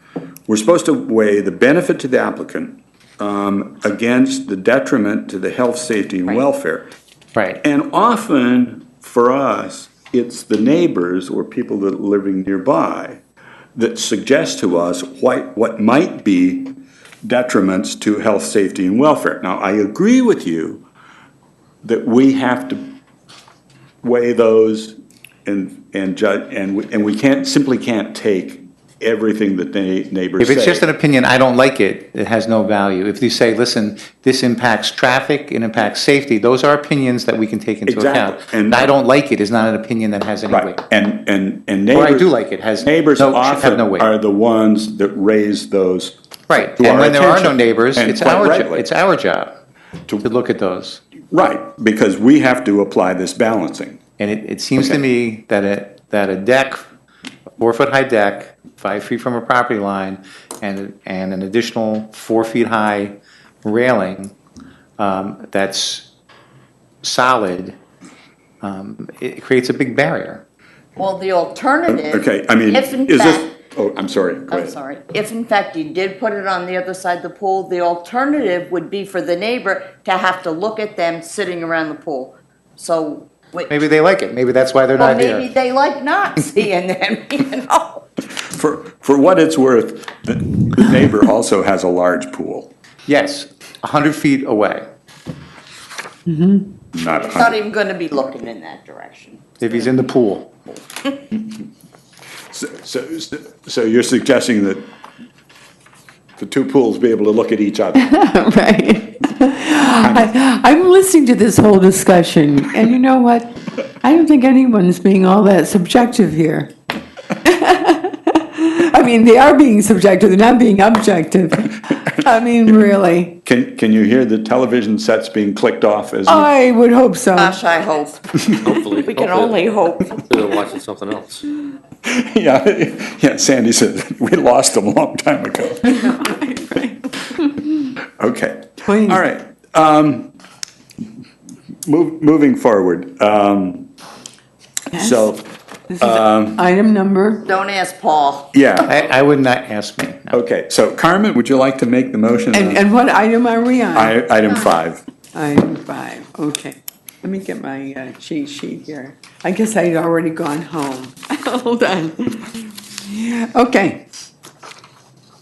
we're supposed to weigh the benefit to the applicant um, against the detriment to the health, safety, and Right. welfare. Right. And often, for us, it's the neighbors or people that are living nearby that suggest to us what, what might be detriments to health, safety, and welfare. Now, I agree with you that we have to weigh those and, and judge, and we, and we can't, simply can't take everything that the neighbors If say. it's just an opinion, I don't like it, it has no value. If you say, listen, this impacts traffic, it impacts safety, those are opinions that we can take into Exactly. account. And- I don't like it is not an opinion that has any Right, weight. and, and, and Or neighbors. I do like it, has no, should Neighbors have often no weight. are the ones that raise those. Right, to and our when there are no attention, neighbors, and it's quite our, jo- rightly. it's our job to look at those. Right, because we have to apply this balancing. And it, it seems to me that a, that a deck, a four-foot-high deck, five feet from a property line, and, and an additional four-feet-high railing um, that's solid, um, it creates a big barrier. Well, the alternative. Okay, I mean, If in is this, fact, oh, I'm sorry, go I'm ahead. sorry, if in fact you did put it on the other side of the pool, the alternative would be for the neighbor to have to look at them sitting around the pool. So, wait, Maybe they like it, maybe that's why they're well, not maybe here. they like not seeing them, you know? For, for what it's worth, the the neighbor also has a large pool, Yes, 100 feet away. not a It's not hundred. even gonna be looking in that direction. If he's in the pool, So, so, so you're suggesting that the two pools be able to look at each other? Right. I, I'm listening to this whole discussion, and you know what? I don't think anyone's being all that subjective here. I mean, they are being subjective, they're not being objective. I mean, really. Can, can you hear the television sets being clicked off as? Oh. we- I would hope so. Uh, Gosh, I hope. Hopefully. We can only hope. They're watching something else. Yeah, yeah, Sandy said, we lost them a long time ago. Okay, all Please. right. um, move- Moving forward, um, so, This is Item number, Don't ask Paul. yeah, I, I would not ask me. no. okay, so Carmen, would you like to make the motion? and, on and what item are we on? i- Item five. Item five, okay. Let me get my uh, cheat sheet here. I guess I'd already gone home. Hold on. Okay.